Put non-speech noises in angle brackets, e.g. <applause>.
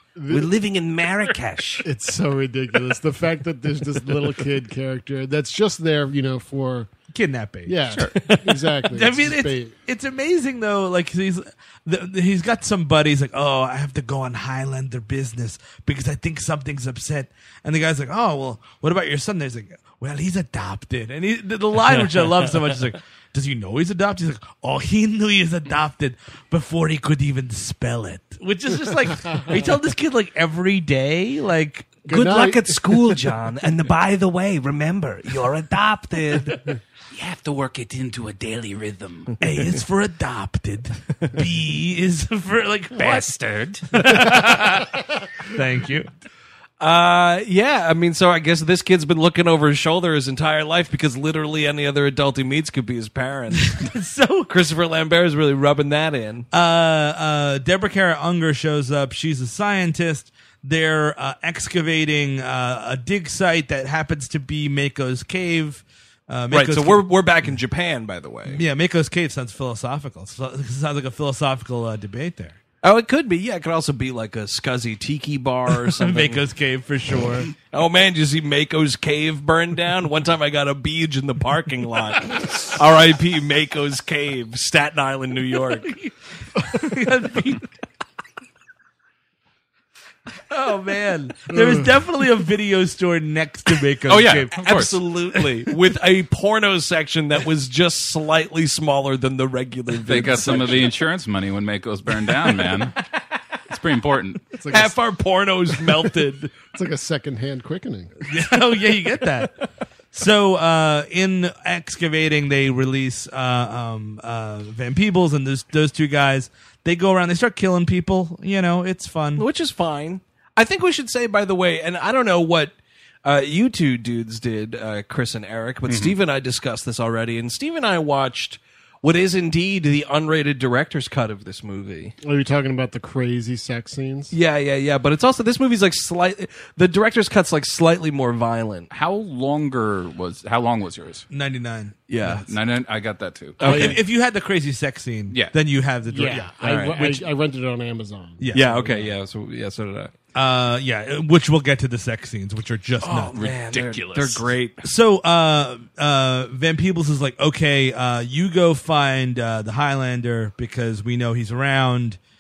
We're living in Marrakesh. it's so ridiculous. the fact that there's this little kid character that's just there, you know, for kidnapping. yeah, exactly. I It's mean, just it's, bait. it's amazing though. Like he's the, the- he's got some buddies. Like, oh, I have to go on Highlander business because I think something's upset. And the guy's like, oh, well, what about your son? There's like, well, he's adopted. And he, the, the line which I love so much is like, does he know he's adopted? He's like, oh, he knew he was adopted before <laughs> he could even spell it. Which is just like, are you telling this kid like every day, like. Good, luck at school, John. And by the way, remember, you're adopted. You have to work it into a daily rhythm. A is for adopted. B is for like what? Bastard. Thank you. Uh, yeah. I mean, so I guess this kid's been looking over his shoulder his entire life because literally any other adult he meets could be his <laughs> parent. <laughs> so Christopher Lambert is really rubbing that in. uh, uh, Deborah Kara Unger shows up. She's a scientist. They're uh, excavating uh, a dig site that happens to be Mako's cave. Uh, right. Mako's So ca- we're we're back in Japan, by the way. yeah. Mako's cave sounds philosophical. So, <laughs> sounds like a philosophical uh, debate there. Oh, it could be. Yeah, it could also be like a scuzzy tiki <laughs> bar or something. Mako's cave for sure. Oh man, did you see Mako's cave burned down? One time I got a beach in the parking lot. <laughs> R.I.P. Mako's cave, Staten Island, New York. <laughs> oh man, there is definitely a video store next to <laughs> Mako's Oh yeah, cave. absolutely. With a porno section that was just slightly smaller than the regular. <laughs> They vid got some of section. <laughs> the insurance money when Mako's burned down, man. It's pretty important. half our pornos melted. It's like a secondhand quickening. <laughs> oh yeah, you get that. So uh, in excavating, they release uh, um, uh, Van Peebles and those those two guys. They go around. They start killing people. You know, it's <laughs> fun. which is fine. I think we should say, by the way, and I don't know what uh, you two dudes did, uh, Chris and Eric, but Steve and I discussed this already, and Steve and I watched what is indeed the unrated director's cut of this movie. Are you talking about the crazy sex scenes? Yeah, yeah, yeah. But it's also this movie's like slightly the director's cut's like slightly more violent. How longer was how long was yours? Ninety nine. Yeah. Nine, nine, I got that too. If, if you had the crazy sex scene, Yeah. then you have the Yeah, I, All right. I- I rented it on Amazon. Yeah. Yeah. Okay. Yeah. So yeah. So did I. Uh, yeah, which we'll get to the sex scenes, which are just Oh, nuts. Ridiculous. Oh, They're great. So uh, uh, Van Peebles is like, okay, uh, you go find uh, the Highlander because we know he's around,